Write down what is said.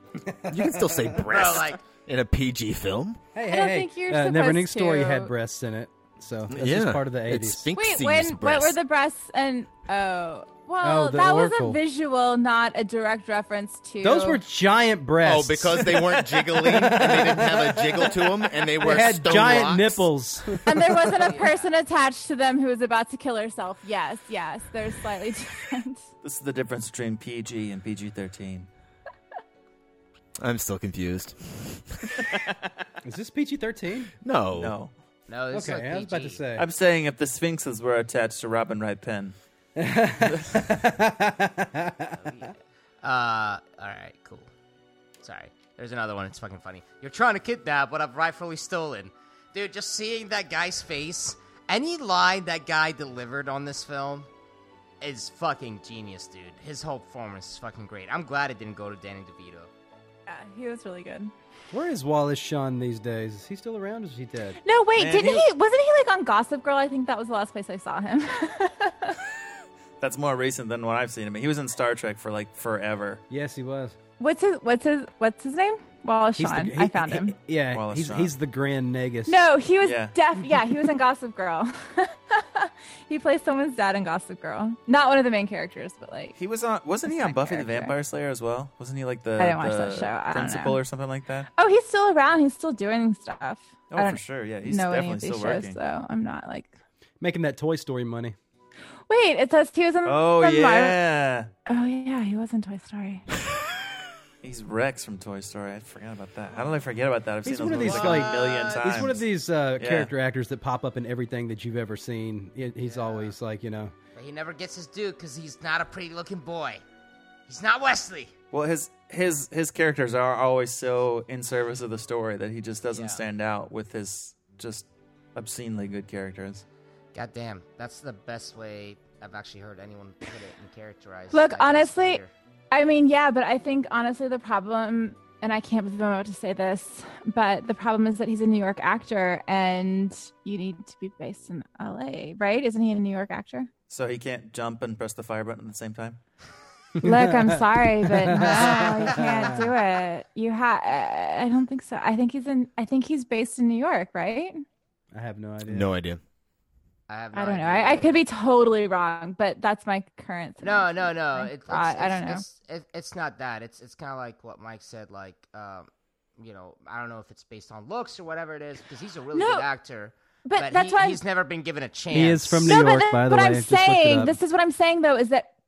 You can still say breast like- in a PG film. Hey, I don't think you're uh, Never Ending supposed Story to- had breasts in it, so that's Yeah, just part of the it's 80s. sphinx- Wait, Seems when what were breasts. the breasts and oh well Oh, the that Oracle. was a visual, not a direct reference to Those were giant breasts. Oh, because they weren't jiggly and they didn't have a jiggle to them, and they were They had stone giant rocks. nipples. and there wasn't a person attached to them who was about to kill herself. Yes, yes, they're slightly different. This is the difference between PG and PG-13. I'm still confused. Is this PG-13? No, No, No, this Okay, is like I was about to PG. say. I'm saying if the sphinxes were attached to Robin Wright Penn, Uh, all right, cool. Sorry. There's another one. It's fucking funny. You're trying to kidnap what I've rightfully stolen. Dude, just seeing that guy's face, any line that guy delivered on this film is fucking genius, dude. His whole performance is fucking great. I'm glad it didn't go to Danny DeVito. Yeah, he was really good. Where is Wallace Shawn these days? Is he still around? Or is he dead? No, wait, Man, he- didn't he, Wasn't he like on Gossip Girl? I think that was the last place I saw him. that's more recent than what I've seen. I mean, he was in Star Trek for like forever. Yes, he was. what's his What's his What's his name? Wallace Shawn. he- I found him. he- yeah, Wallace he's Shawn. he's the Grand Negus. no, he was Yeah. deaf. Yeah, he was in Gossip Girl. He plays someone's dad in Gossip Girl. Not one of the main characters, but like He was on. Wasn't he on Buffy the Vampire Slayer as well? Wasn't he like the, I didn't watch the that show. I don't principal know. or something like that? Oh, he's still around. He's still doing stuff. Oh, I for don't sure. Yeah, he's know any definitely of these still shows, working. though. I'm not like. Making that Toy Story money. Wait, it says he was in. Oh never mind. yeah, Oh yeah, he was in Toy Story. he's Rex from Toy Story. I forgot about that. How did I forget about that? I've He's seen one of those these movies, like a million times. He's one of these uh, Yeah. character actors that pop up in everything that you've ever seen. He- He's always like you know. But he never gets his due because he's not a pretty looking boy. He's not Wesley. Well, his his his characters are always so in service of the story that he just doesn't stand out with his just obscenely good characters. God damn, that's the best way I've actually heard anyone put it and characterize. Look, Snyder's honestly, career. I mean, yeah, but I think honestly the problem, and I can't believe I'm about to say this, but the problem is that he's a New York actor, and you need to be based in L.A., right? Isn't he a New York actor? So he can't jump and press the fire button at the same time. Look, I'm sorry, but no, you can't do it. You have. I don't think so. I think he's in. I think he's based in New York, right? I have no idea. No idea. I have. No I don't know. idea. I, I could be totally wrong, but that's my current. No, synopsis. no, no. Thank It, it's, God. I it's- don't know. It's, it, it's not that. It's it's kind of like what Mike said. Like, um, you know, I don't know if it's based on looks or whatever it is, because he's a really No, good actor. but but that's he, why I'm- he's never been given a chance. He is from New York, that- by the what way. I'm I just looked it saying, up. this is what I'm saying though, is that